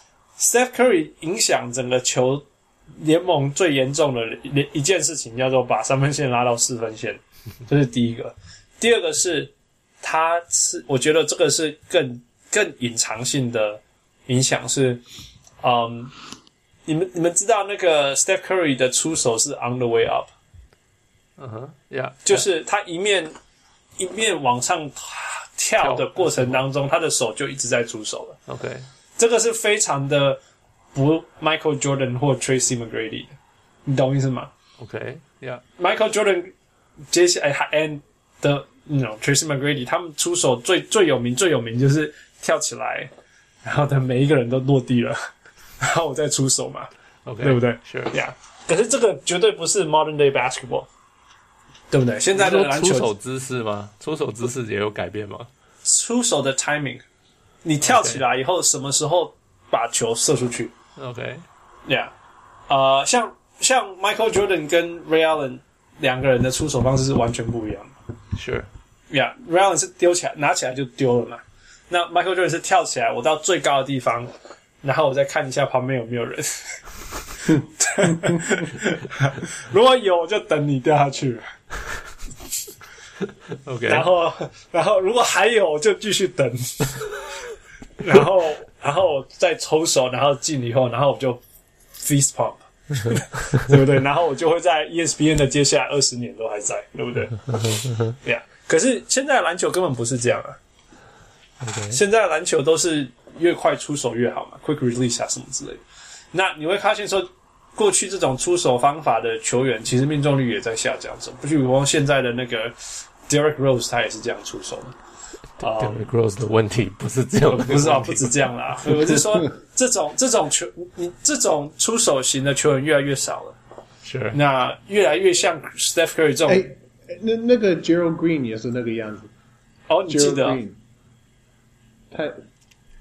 ，Steph Curry 影响整个球联盟最严重的一一件事情，叫做把三分线拉到四分线，这是第一个。第二个是，他是我觉得这个是更更隐藏性的影响是，嗯，你们你们知道那个 Steph Curry 的出手是 on the way up，嗯哼，Yeah，就是他一面一面往上跳的过程当中，他的手就一直在出手了。 OK，这个是非常的不 Michael Jordan 或 Tracy McGrady 的，你懂我意思吗 OK，Yeah， ？Michael Jordan 接下来 and 的那种 Tracy McGrady，他们出手最最有名最有名就是跳起来，然后等每一个人都落地了， 然后我再出手嘛。 OK，对不对？Sure， Yeah，可是这个绝对不是 modern day basketball，对不对？现在的说篮出球手姿势吗？出手姿势也有改变吗？出手的 timing，你跳起来以后什么时候把球射出去 OK， ？Yeah，呃，像像 Michael Jordan 跟 Ray Allen 两个人的出手方式是完全不一样的。 Sure， Yeah，Ray Allen 是丢起来拿起来就丢了嘛，那 Michael Jordan 是跳起来，我到最高的地方，然后我再看一下旁边有没有人。 如果有，我就等你掉下去了。 OK，然后，然后如果还有就继续等， 然后，然后再抽手，然后进以后，然后我就 fist pump，对不对？然后我就会在 E ESPN 的接下来二十年都还在，对不对？对呀。可是现在的篮球根本不是这样啊 OK 现在的篮球都是越快出手越好嘛，quick release 啊什么之类的。那你会发现说，过去这种出手方法的球员，其实命中率也在下降中。不比如现在的那个 Derek Rose，他也是这样出手 的。啊、 Derrick Rose 的问题不是这样的问题，不是啊，不止这样 啦。我是说，这种这种球，你这种出手型的球员越来越少了。 Sure，那越来越像 Steph Curry 这种，哎，那那个 Gerald Green 也是那个样子哦，你记，Gerald 得啊 Green，他